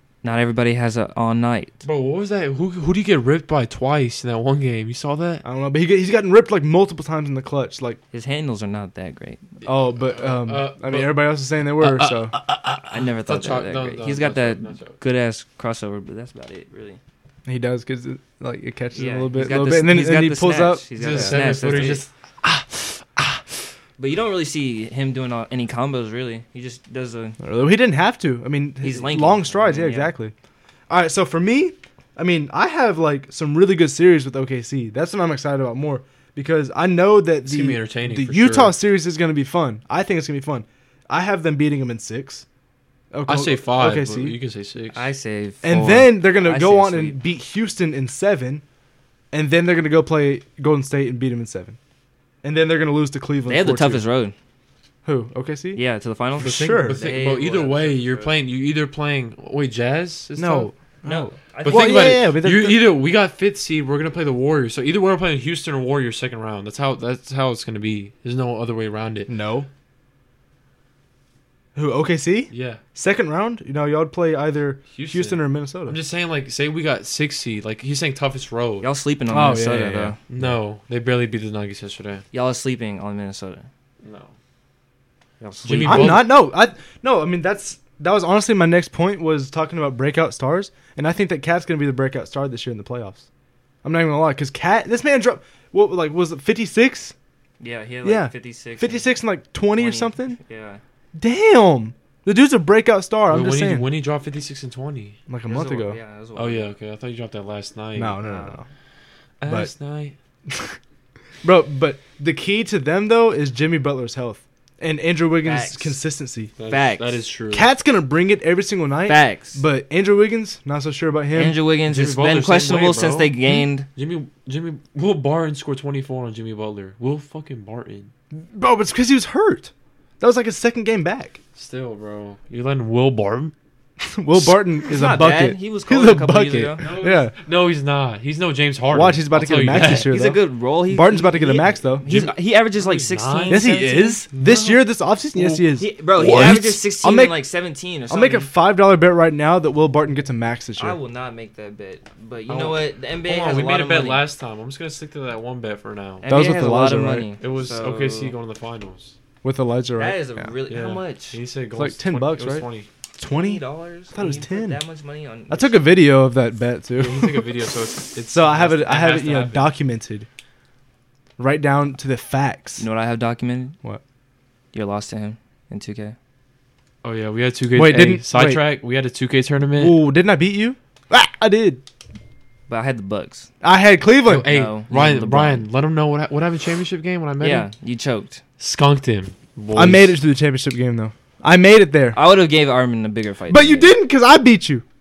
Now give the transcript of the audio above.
Not everybody has a all night. Bro, what was that? Who who did you get ripped by twice in that one game? You saw that? I don't know, but he got, he's gotten ripped like multiple times in the clutch. Like, His handles are not that great. oh, but um, Uh, I mean, uh, everybody else is saying they were. so I never thought That's they were right. that No, great. no, He's got that's that right. That's right. good ass crossover, but that's about it, really. he does because it, like it catches Yeah, a little he's bit, got little the- bit, and then, he's and got he the pulls snatch. up. He's He's got a the seven snatch. footer, That's he it. But you don't really see him doing all, any combos, really. He just does a. Although he didn't have to. I mean, He's he's lanky. long strides. Yeah, Yeah. exactly. All right, so for me, I mean, I have like some really good series with OKC. That's what I'm excited about more because I know that It's gonna be the, entertaining. the for Utah Sure. series is going to be fun. I think it's going to be fun. I have them beating them in six. I Oklahoma- say five. Okay, OKC. you can say six. I say. and four. then they're going I to say go on sweep. and beat Houston in seven, and then they're going to go play Golden State and beat them in seven, and then they're going to lose to Cleveland. they have the 4-2. toughest road. Who? OKC. Yeah, to the finals. For But think- sure. But, think, They but either were way, the you're first. playing. You either playing. Wait, Jazz? is No. tough? No, I But think- Well, think yeah, about yeah, it. but that- you that- either we got fifth seed. We're gonna play the Warriors. So either we're playing Houston or Warriors second round. That's how. That's how it's gonna be. There's no other way around it. No. Who? OKC. Yeah. Second round, you know, y'all play either Houston, Houston. or Minnesota. I'm just saying, like, say we got six seed. Like he's saying toughest road. y'all sleeping on Oh, yeah, Minnesota yeah, yeah. No, they barely beat the Nuggets yesterday. though. Y'all are sleeping on Minnesota. No. Y'all sleep. Jimmy- I'm both- not. No, I no. I mean, that's that was honestly my next point was talking about breakout stars, and I think that Cat's gonna be the breakout star this year in the playoffs. I'm not even gonna lie, because Cat, this man dropped what like was it 56, yeah, he had Yeah. like fifty six. 56 and like 20, or something. Yeah. Damn, the dude's a breakout star. Wait, I'm just when, saying, he, when he dropped 56 and 20. like a It was month while- ago. Yeah, it was a Oh while. yeah, okay. I thought you dropped that last night. No, no, uh, no, no, Last night. bro. But the key to them though is Jimmy Butler's health and Andrew Wiggins' Facts. consistency. That is- Facts. That is true. Cat's gonna bring it every single night. Facts. But Andrew Wiggins, not so sure about him. Andrew Wiggins Jimmy has Butler, same been way, questionable since bro. they gained. Jimmy Jimmy Will Barton scored 24 on Jimmy Butler. Will fucking Barton. Bro, it's because he was hurt. That was like his second game back. Still, bro. You're letting Will Barton? Will Barton is a not bucket. bad. He was He's cold a couple years ago. No, Yeah. No, he's not. He's no James Harden. Watch, he's about to I'll get a tell you max that. this year. He's though. a good role. He, Barton's about to get a he- max though. He's, he averages like he's 16. not. Yes, he 17. is. This No. year, this offseason, yes, he is. He- bro, he What? averages 16 I'll make- and like 17 or I'll something. make a five dollar bet right now that Will Barton gets a max this year. I will not make that bet. But you I know won't. what? The NBA Hold on, has we a lot made a of bet money. last time. I'm just gonna stick to that one bet for now. NBA That was with has a lot Elijah, of right? money. It was so- OKC going to the finals. With Elijah, right? That is a Yeah. really Yeah. how much? He said like goals 10 20 bucks, it was right? 20. twenty. dollars. thought it was 10. That much money on. I took a video of that bet Yeah, he too. took a video, so it's, it's so I have it. that I have has it, to you know, happen. documented. Right down to the facts. You know what I have documented? What? Your loss to him in 2K. Oh yeah, we had 2K. Wait, hey, didn't- sidetrack? We had a 2K tournament. Ooh, didn't I beat you? Ah, I did. But I had the Bucks. I had Yo, Cleveland. hey, No, Ryan, LeBron. Brian, let him know what ha- what happened championship game when I met Yeah, him. you choked. Skunked him. boys. I made it to the championship game though. I made it there. I would have gave Armin a bigger fight. But you didn't because I beat you.